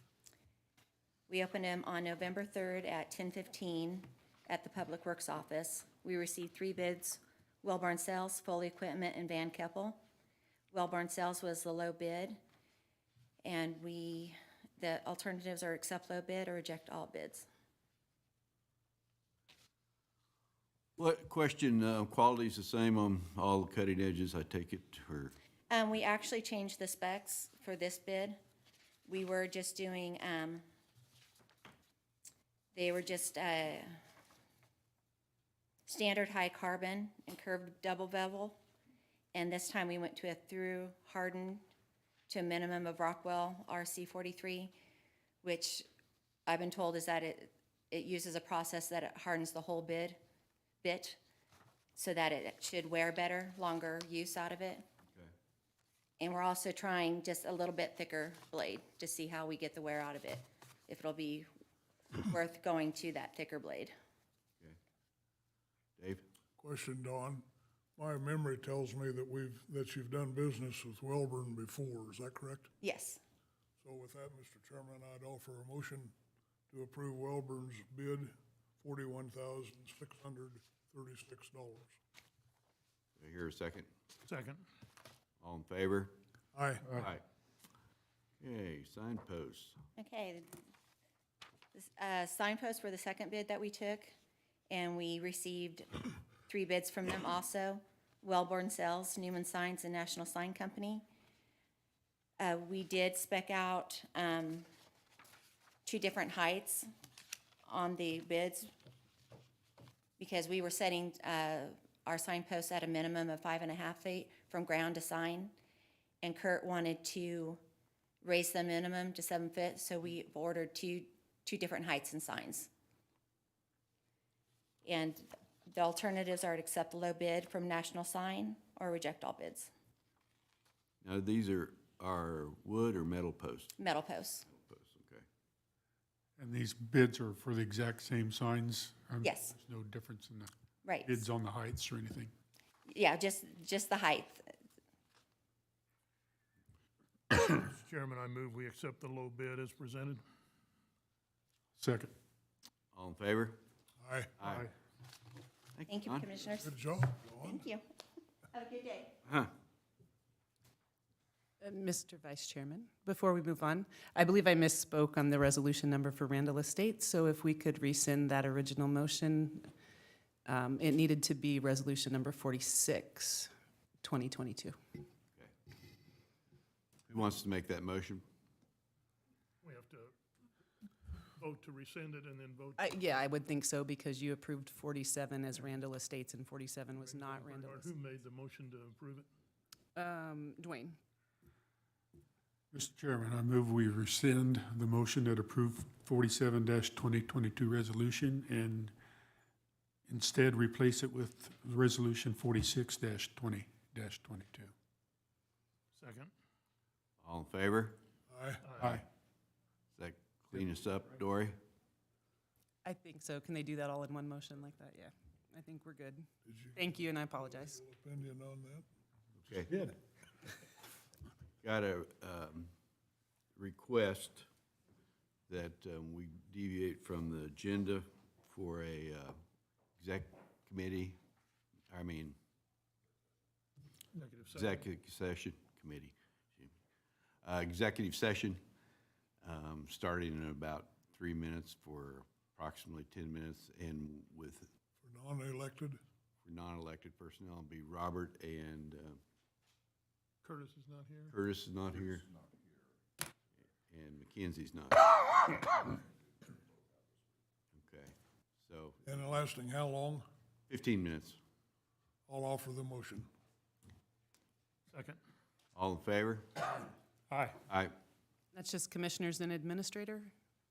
We opened them on November 3rd at 10:15 at the Public Works Office. We received three bids, Wellborn Sales, Foley Equipment, and Van Keppel. Wellborn Sales was the low bid, and we, the alternatives are accept low bid or reject all bids. What question, uh, quality's the same on all the cutting edges, I take it, or, Um, we actually changed the specs for this bid. We were just doing, um, they were just, uh, standard high carbon and curved double bevel. And this time we went to a through hardened to a minimum of Rockwell RC forty-three, which I've been told is that it, it uses a process that it hardens the whole bid, bit, so that it should wear better, longer use out of it. And we're also trying just a little bit thicker blade to see how we get the wear out of it, if it'll be worth going to that thicker blade. Dave? Question, Don. My memory tells me that we've, that you've done business with Welborn before, is that correct? Yes. So with that, Mr. Chairman, I'd offer a motion to approve Welborn's bid, forty-one thousand, six hundred thirty-six dollars. Do I hear a second? Second. All in favor? Aye. Aye. Yay, signposts. Okay. This, uh, Signposts were the second bid that we took, and we received three bids from them also. Wellborn Sales, Newman Signs, and National Sign Company. Uh, We did spec out um, two different heights on the bids because we were setting uh, our signposts at a minimum of five and a half feet from ground to sign. And Kurt wanted to raise the minimum to seven feet, so we've ordered two, two different heights and signs. And the alternatives are to accept the low bid from National Sign or reject all bids. Now, these are, are wood or metal posts? Metal posts, Posts, okay. And these bids are for the exact same signs? Um, Yes. There's no difference in the right. bids on the heights or anything? Yeah, just, just the height. Mr. Chairman, I move we accept the low bid as presented. Second. All in favor? Aye. Aye. Thank you, Don. Commissioners. Good job, Don. Thank you. Have a good day. Huh. Uh, Mr. Vice Chairman, before we move on, I believe I misspoke on the resolution number for Randall Estates, so if we could rescind that original motion, um, it needed to be resolution number 46, 2022. Who wants to make that motion? We have to vote to rescind it and then vote. I- Yeah, I would think so, because you approved 47 as Randall Estates, and 47 was not Randall Bernard, Who Estates. made the motion to approve it? Um, Dwayne, Mr. Chairman, I move we rescind the motion that approved forty-seven twenty twenty-two resolution and instead replace it with resolution forty-six twenty twenty-two. Second. All in favor? Aye. Aye. Does that clean us up, Dory? I think so. Can they do that all in one motion like that? Yeah, I think we're good. Thank you, and I apologize. Opinion on that? Okay. Got a um, request that um, we deviate from the agenda for a uh, exec committee, I mean, Executive session. executive session committee. excuse me. Uh, Executive session, um, starting in about three minutes for approximately 10 minutes, and with For non-elected? non-elected personnel, be Robert and uh, Curtis is not here. Curtis is not here. And Mackenzie's not. Okay, so And lasting how long? fifteen minutes. I'll offer the motion. Second. All in favor? Aye. Aye, That's just commissioners and administrator?